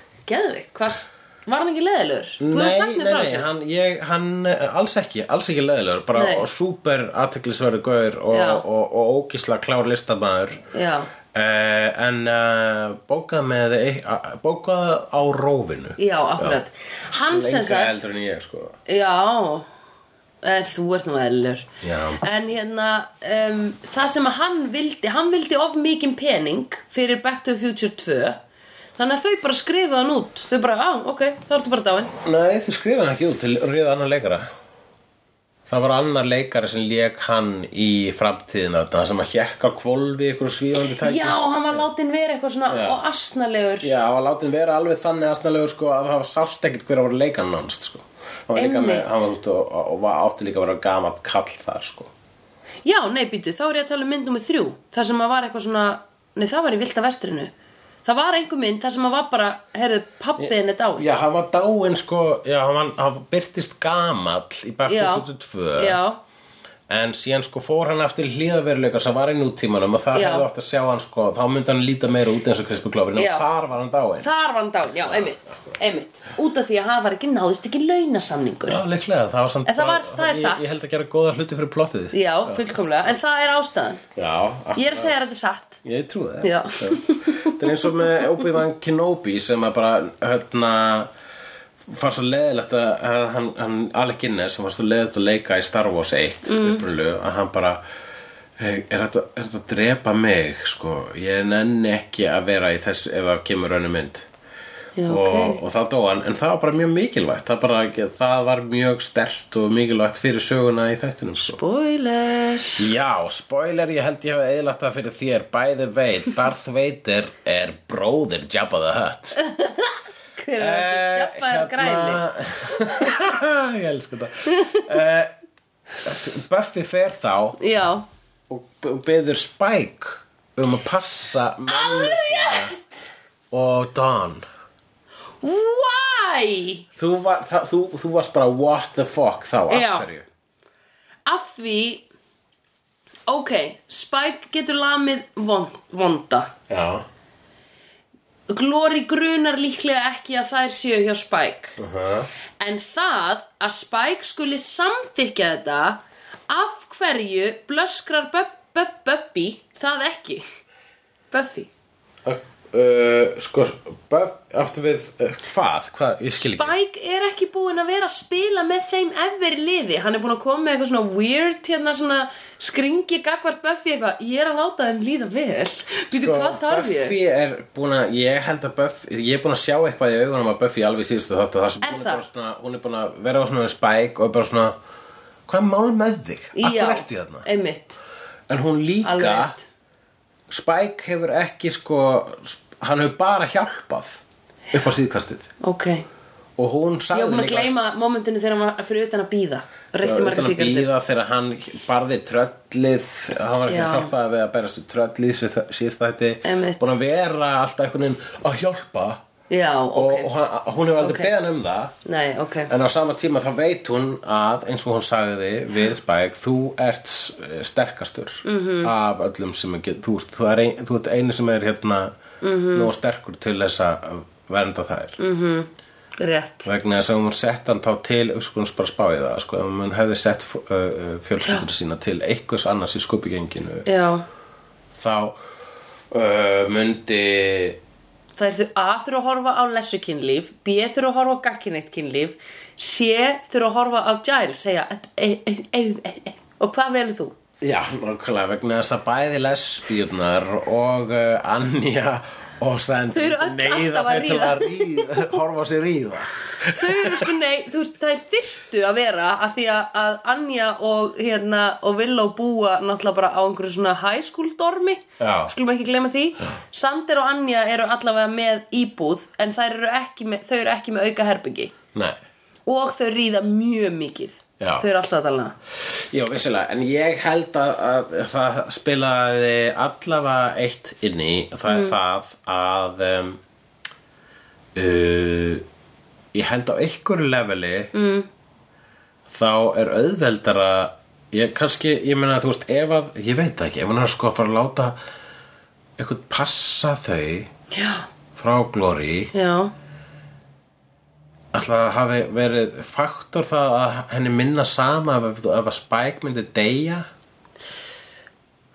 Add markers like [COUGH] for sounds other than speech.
Geðvikt, hvað, var hann ekki leðilegur? Þú hefur sagt mér frá þessu. hann, ég, hann eh, alls ekki, alls ekki leðilegur bara Nei. og super aðteklisverðu gaur og, Já. og, og, ógisla klár listamæður Já, Uh, en uh, bókað með uh, bókað á rófinu já, akkurat. Hann sem lengra sagt, eldur en ég sko já, e, þú ert nú leðilegur. Já. En hérna, um, það sem að hann vildi, hann vildi of mikinn pening fyrir Back to the Future 2. Þannig að þau bara skrifa hann út. Þau bara, á, ok, þá ertu bara dáin. Nei, þau skrifaði hann ekki út til ríða annar leikara Það var annar leikara sem leik hann í framtíðina þarna, sem að hjekka kvolfi ykkur svífandi tæki Já, hann var látin vera eitthvað svona Já. og asnalegur. Já, hann var látin vera alveg þannig aðsnalegur sko, að það var sást ekkert hver að voru leikann hans sko. Hann var líka með, Einmitt. hann var út og, og var átti líka að vera gamalt kall þar sko. Já, nei, býtu, þá er ég að tala um mynd nummer þrjú Það sem að var eitthvað svona Nei, það var í Vilda Vestrinu Það var einhver mynd, það sem að var bara Herðu, pappiðin er dáin Já, hann var dáinn sko, já, hann, var- hann byrtist gamall í Back Já. to 22 Já, en síðan sko fór hann aftur hliðaveruleika sem var í nútímanum og það Já. hefði átt að sjá hann sko þá myndi hann líta meira út eins og Krispy Glover Já. og þar var hann dáin Þar var hann dán, já, einmitt, einmitt Út af því að hann var ekki náðist ekki launasamningur Já, líklega, það var samt En það var- það er satt. ég, ég held að gera góða hluti fyrir plottið Já, fullkomlega, en það er ástæðan Já, Ég er að segja að þetta er satt Ég trúi það Já. Það er eins og með Obi-Wan Kenobi sem að bara hérna fannst svo leðilegt að að hann, hann Alec Guinness sem fannst svo leðilegt að leika í Star Wars 1 mm. að hann bara "Hey, er þetta, er þetta að drepa mig sko, ég nenni ekki að vera í þess ef það kemur önnu mynd Já, og, ok og það dó hann en það var bara mjög mikilvægt það, bara, það var mjög stert og mikilvægt fyrir söguna í þættunum sko. Spoiler Já, spoiler, ég held ég hafa eðlagt það fyrir þér Bæði veit, Darth Vader er bróðir Jabba the Hutt Hver er Eh, þetta? [LAUGHS] Jabba er hérna. græli græli [LAUGHS] Ég elsku þetta uh, Buffy fer þá Já, og b- beður Spike um að passa mömmu sína og Dawn why? þú, var, það, þú, þú varst bara what the fuck þá, af Já. hverju Af því Ok, Spike getur lamið von- vonda Já, Glory grunar líklega ekki að þær séu hjá Spike uh -huh. En það að Spike skuli samþykja þetta af hverju blöskrar Bub- Bub- Bubby það ekki Buffy uh, uh, Sko, Buffy, áttu við uh, hvað? Hvað, ég skil ekki Spike er ekki búinn að vera að spila með þeim ever í liði hann er búinn að koma með eitthvað svona weird hérna svona skringi gagvart Buffy eitthvað ég er að láta þeim líða vel býtu Sko, hvað þarf ég Buffy er búin að, ég held að Buffy, ég er búin að sjá eitthvað í augunum að Buffy alveg í síðustu þáttu þar sem Er hún er, það? bara svona, hún er búin að vera á svona spæk og er bara svona, hvað er mál með þig? Já, Akkur ertu hérna? þarna? einmitt, En hún líka, alveg rétt. Spike hefur ekki sko, hann hefur bara hjálpað upp á síðkastið ok ég og hún sagði var búin að gleyma momentinu þegar hann var fyrir utan að um býða reytti marga að sigardur býða þegar hann barði tröllið hann var ekki Já. að hjálpa við að berast við tröllið síðst þetta Einmitt. búin að vera alltaf einhvern veginn að hjálpa já, og, ok, og hann, hún hefur aldrei Ok. okay. beðan um það nei, ok en á sama tíma þá veit hún að eins og hún sagði við Spike þú ert eh, sterkastur Mhm. -hmm. af öllum sem er get, þú, veist, þú, er ein, þú ert einu sem er hérna mm Mhm. -hmm. nú sterkur til þess að vernda þær mm -hmm. rétt vegna þess að hún sett hann þá til sko hún bara spáði það sko ef hún hefði sett f- ö, ö, fjölskyldur sína til einhvers annars í skupigenginu já, þá uh, myndi Það er þau að þurfa að horfa á lessu kynlíf, B þurfa að horfa á gagkinneitt kynlíf, C þurfa að horfa á Giles, segja e, e, e, e, e. og hvað velur þú? Já, nákvæmlega, vegna þess að bæði lesbíurnar og uh, Anja og Sandy Þau eru öll neyða alltaf að þau til ríða. að ríða, horfa á sig ríða. Þau eru sko nei, þú veist, það er þyrftu að vera að því að, að Anja og hérna og Willow búa náttúrulega bara á einhverju svona high school dormi, Já. skulum ekki gleyma því. Sander og Anja eru allavega með íbúð en þær eru ekki með, þau eru ekki með auka herbyggi Nei, og þau ríða mjög mikið. Já. Þau eru alltaf að tala. já, vissilega, en ég held að, að það spilaði allavega eitt inn í, það er það að um, uh, ég held á einhverju leveli mm. þá er auðveldara ég kannski, ég meina þú veist ef að, ég veit það ekki, ef hún er sko að fara að láta eitthvað passa þau Já. frá Glory Já. ætla að hafi verið faktor það að henni minna sama ef, ef að Spike myndi deyja